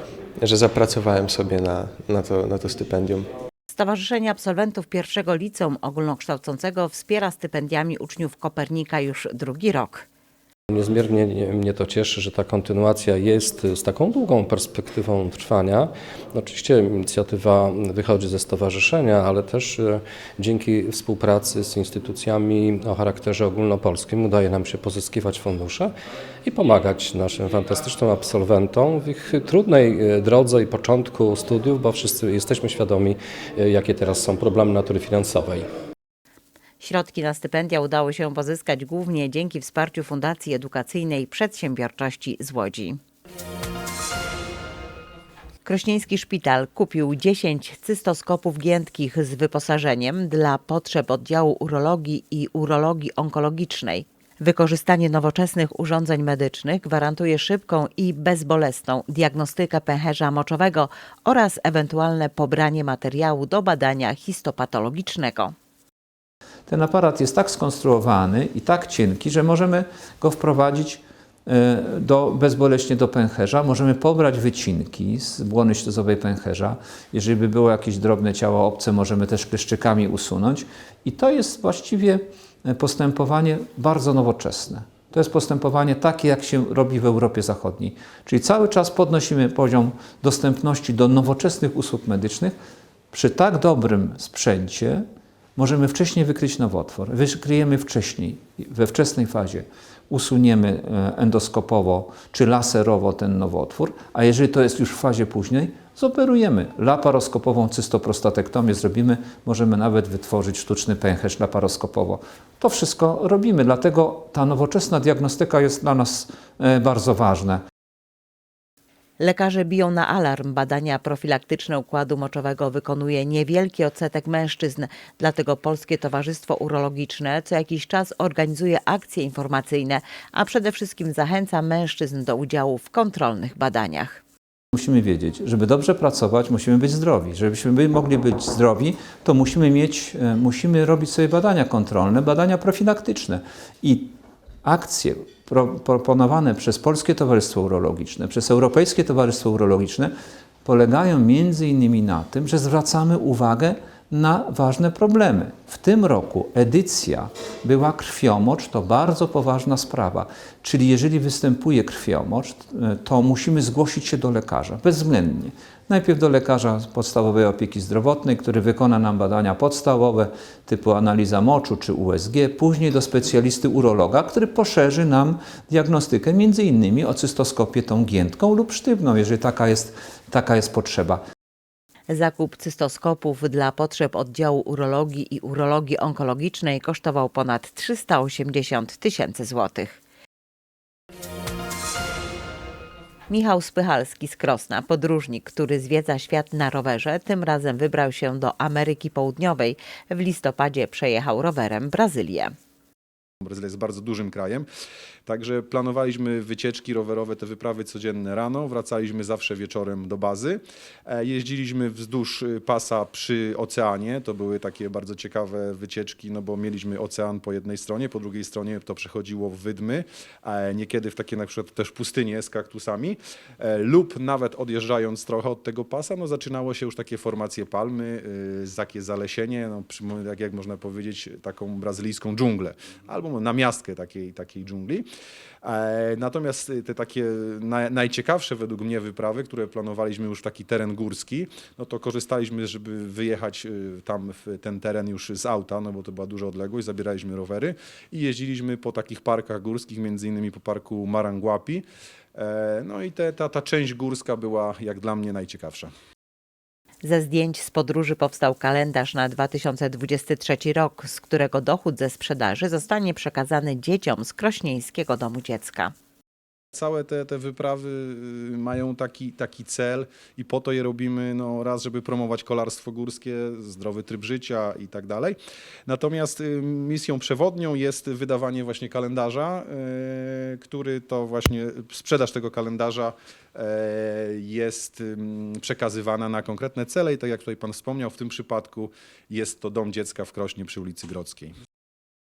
że zapracowałem sobie na, na, to, na to stypendium. Stowarzyszenie Absolwentów pierwszego liceum ogólnokształcącego wspiera stypendiami uczniów Kopernika już drugi rok. Niezmiernie mnie to cieszy, że ta kontynuacja jest z taką długą perspektywą trwania. Oczywiście inicjatywa wychodzi ze stowarzyszenia, ale też e, dzięki współpracy z instytucjami o charakterze ogólnopolskim udaje nam się pozyskiwać fundusze i pomagać naszym fantastycznym absolwentom w ich trudnej e, drodze i początku studiów, bo wszyscy jesteśmy świadomi, e, jakie teraz są problemy natury finansowej. Środki na stypendia udało się pozyskać głównie dzięki wsparciu Fundacji Edukacyjnej Przedsiębiorczości z Łodzi. Krośnieński Szpital kupił 10 cystoskopów giętkich z wyposażeniem dla potrzeb oddziału urologii i urologii onkologicznej. Wykorzystanie nowoczesnych urządzeń medycznych gwarantuje szybką i bezbolesną diagnostykę pęcherza moczowego oraz ewentualne pobranie materiału do badania histopatologicznego. Ten aparat jest tak skonstruowany i tak cienki, że możemy go wprowadzić e, do, bezboleśnie do pęcherza. Możemy pobrać wycinki z błony śluzowej pęcherza. Jeżeli by było jakieś drobne ciało obce, możemy też kleszczykami usunąć. I to jest właściwie postępowanie bardzo nowoczesne. To jest postępowanie takie, jak się robi w Europie Zachodniej. Czyli cały czas podnosimy poziom dostępności do nowoczesnych usług medycznych przy tak dobrym sprzęcie, możemy wcześniej wykryć nowotwór. Wykryjemy wcześniej, we wczesnej fazie. Usuniemy e, endoskopowo czy laserowo ten nowotwór, a jeżeli to jest już w fazie późnej, zoperujemy laparoskopową cystoprostatektomię, zrobimy, możemy nawet wytworzyć sztuczny pęcherz laparoskopowo. To wszystko robimy, dlatego ta nowoczesna diagnostyka jest dla nas e, bardzo ważna. Lekarze biją na alarm. Badania profilaktyczne układu moczowego wykonuje niewielki odsetek mężczyzn. Dlatego Polskie Towarzystwo Urologiczne co jakiś czas organizuje akcje informacyjne, a przede wszystkim zachęca mężczyzn do udziału w kontrolnych badaniach. Musimy wiedzieć, żeby dobrze pracować, musimy być zdrowi. Żebyśmy my mogli być zdrowi, to musimy mieć, e, musimy robić sobie badania kontrolne, badania profilaktyczne. I akcje proponowane przez Polskie Towarzystwo Urologiczne, przez Europejskie Towarzystwo Urologiczne polegają między innymi na tym, że zwracamy uwagę na ważne problemy. W tym roku edycja była krwiomocz, to bardzo poważna sprawa. Czyli jeżeli występuje krwiomocz, to musimy zgłosić się do lekarza, bezwzględnie. Najpierw do lekarza podstawowej opieki zdrowotnej, który wykona nam badania podstawowe typu analiza moczu czy USG, później do specjalisty urologa, który poszerzy nam diagnostykę innymi o cystoskopię tą giętką lub sztywną, jeżeli taka jest, taka jest potrzeba. Zakup cystoskopów dla potrzeb oddziału urologii i urologii onkologicznej kosztował ponad 380 tysięcy złotych. Michał Spychalski z Krosna, podróżnik, który zwiedza świat na rowerze, tym razem wybrał się do Ameryki Południowej. W listopadzie przejechał rowerem Brazylię. Brazylia jest bardzo dużym krajem, także planowaliśmy wycieczki rowerowe, te wyprawy codzienne rano, wracaliśmy zawsze wieczorem do bazy. E, Jeździliśmy wzdłuż y, pasa przy oceanie, to były takie bardzo ciekawe wycieczki, no bo mieliśmy ocean po jednej stronie, po drugiej stronie to przechodziło w wydmy, e, niekiedy w takie na przykład też pustynie z kaktusami, e, lub nawet odjeżdżając trochę od tego pasa, no zaczynało się już takie formacje palmy, y, takie zalesienie, no, jak, jak można powiedzieć, taką brazylijską dżunglę, albo namiastkę takiej, takiej dżungli. E, Natomiast te takie naj, najciekawsze według mnie wyprawy, które planowaliśmy już w taki teren górski, no to korzystaliśmy, żeby wyjechać y, tam w ten teren już z auta, no bo to była duża odległość, zabieraliśmy rowery i jeździliśmy po takich parkach górskich, między innymi po parku Maranguapi. E, No i te, ta, ta część górska była jak dla mnie najciekawsza. Ze zdjęć z podróży powstał kalendarz na 2023 rok, z którego dochód ze sprzedaży zostanie przekazany dzieciom z Krośnieńskiego Domu Dziecka. Całe te, te wyprawy y, mają taki, taki cel i po to je robimy, no raz, żeby promować kolarstwo górskie, zdrowy tryb życia i tak dalej. Natomiast y, misją przewodnią jest wydawanie właśnie kalendarza, y, który to właśnie sprzedaż tego kalendarza jest przekazywana na konkretne cele i tak jak tutaj Pan wspomniał, w tym przypadku jest to Dom Dziecka w Krośnie przy ulicy Grodzkiej.